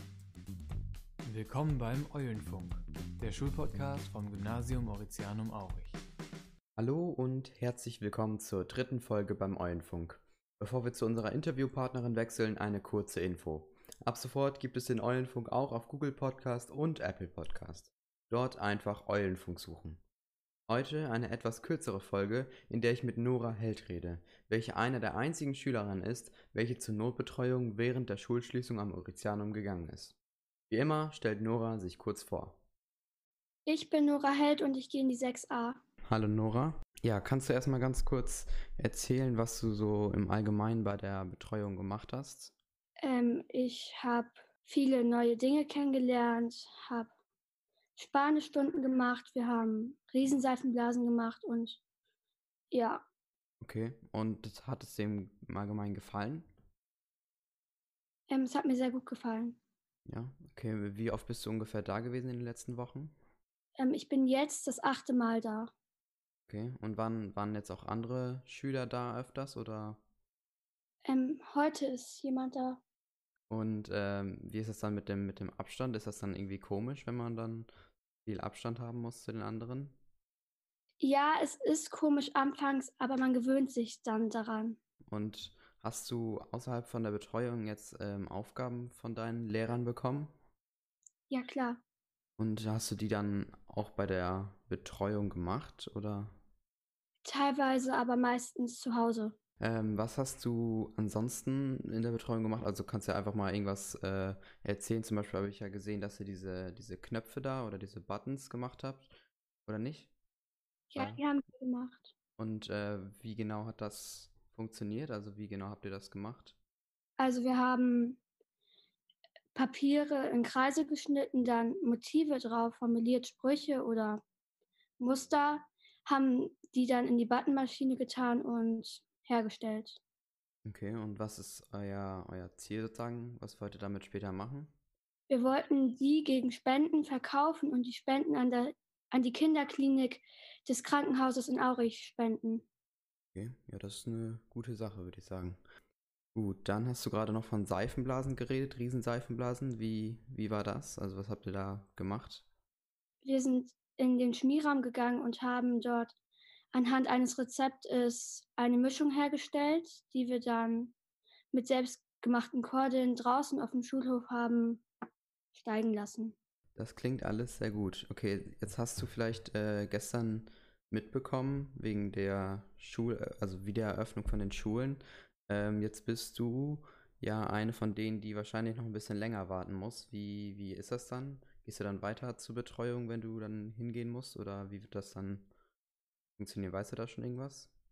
Willkommen beim Eulenfunk, der Schulpodcast vom Gymnasium Mauritianum Aurich. Hallo und herzlich willkommen zur dritten Folge beim Eulenfunk. Bevor wir zu unserer Interviewpartnerin wechseln, eine kurze Info. Ab sofort gibt es den Eulenfunk auch auf Google Podcast und Apple Podcast. Dort einfach Eulenfunk suchen. Heute eine etwas kürzere Folge, in der ich mit Nora Held rede, welche eine der einzigen Schülerinnen ist, welche zur Notbetreuung während der Schulschließung am Mauritianum gegangen ist. Wie immer stellt Nora sich kurz vor. Ich bin Nora Held und ich gehe in die 6a. Hallo Nora. Ja, kannst du erstmal ganz kurz erzählen, was du so im Allgemeinen bei der Betreuung gemacht hast? Ähm, ich habe viele neue Dinge kennengelernt, habe Spanischstunden gemacht, wir haben Riesenseifenblasen gemacht und ja. Okay, und das hat es dem im Allgemeinen gefallen? Ähm, es hat mir sehr gut gefallen. Ja, okay. Wie oft bist du ungefähr da gewesen in den letzten Wochen? Ähm, ich bin jetzt das achte Mal da. Okay, und wann waren jetzt auch andere Schüler da öfters oder? Ähm, heute ist jemand da. Und ähm, wie ist das dann mit dem, mit dem Abstand? Ist das dann irgendwie komisch, wenn man dann viel Abstand haben muss zu den anderen? Ja, es ist komisch anfangs, aber man gewöhnt sich dann daran. Und hast du außerhalb von der Betreuung jetzt ähm, Aufgaben von deinen Lehrern bekommen? Ja, klar. Und hast du die dann auch bei der Betreuung gemacht oder? Teilweise, aber meistens zu Hause. Ähm, was hast du ansonsten in der Betreuung gemacht? Also kannst du ja einfach mal irgendwas äh, erzählen. Zum Beispiel habe ich ja gesehen, dass ihr diese, diese Knöpfe da oder diese Buttons gemacht habt, oder nicht? Ja, Ja. die haben wir gemacht. Und äh, wie genau hat das funktioniert? Also wie genau habt ihr das gemacht? Also wir haben Papiere in Kreise geschnitten, dann Motive drauf, formuliert Sprüche oder Muster, haben die dann in die Buttonmaschine getan und hergestellt. Okay, und was ist euer, euer Ziel sozusagen? Was wollt ihr damit später machen? Wir wollten die gegen Spenden verkaufen und die Spenden an, der, an die Kinderklinik des Krankenhauses in Aurich spenden. Okay, ja, das ist eine gute Sache, würde ich sagen. Gut, dann hast du gerade noch von Seifenblasen geredet, Riesenseifenblasen. Wie, wie war das? Also was habt ihr da gemacht? Wir sind in den Schmierraum gegangen und haben dort anhand eines Rezeptes eine Mischung hergestellt, die wir dann mit selbstgemachten Kordeln draußen auf dem Schulhof haben steigen lassen. Das klingt alles sehr gut. Okay, jetzt hast du vielleicht äh, gestern mitbekommen, wegen der Schul, also Wiedereröffnung von den Schulen. Ähm, jetzt bist du ja eine von denen, die wahrscheinlich noch ein bisschen länger warten muss. Wie, wie ist das dann? Gehst du dann weiter zur Betreuung, wenn du dann hingehen musst? Oder wie wird das dann funktionieren? Weißt du da schon irgendwas?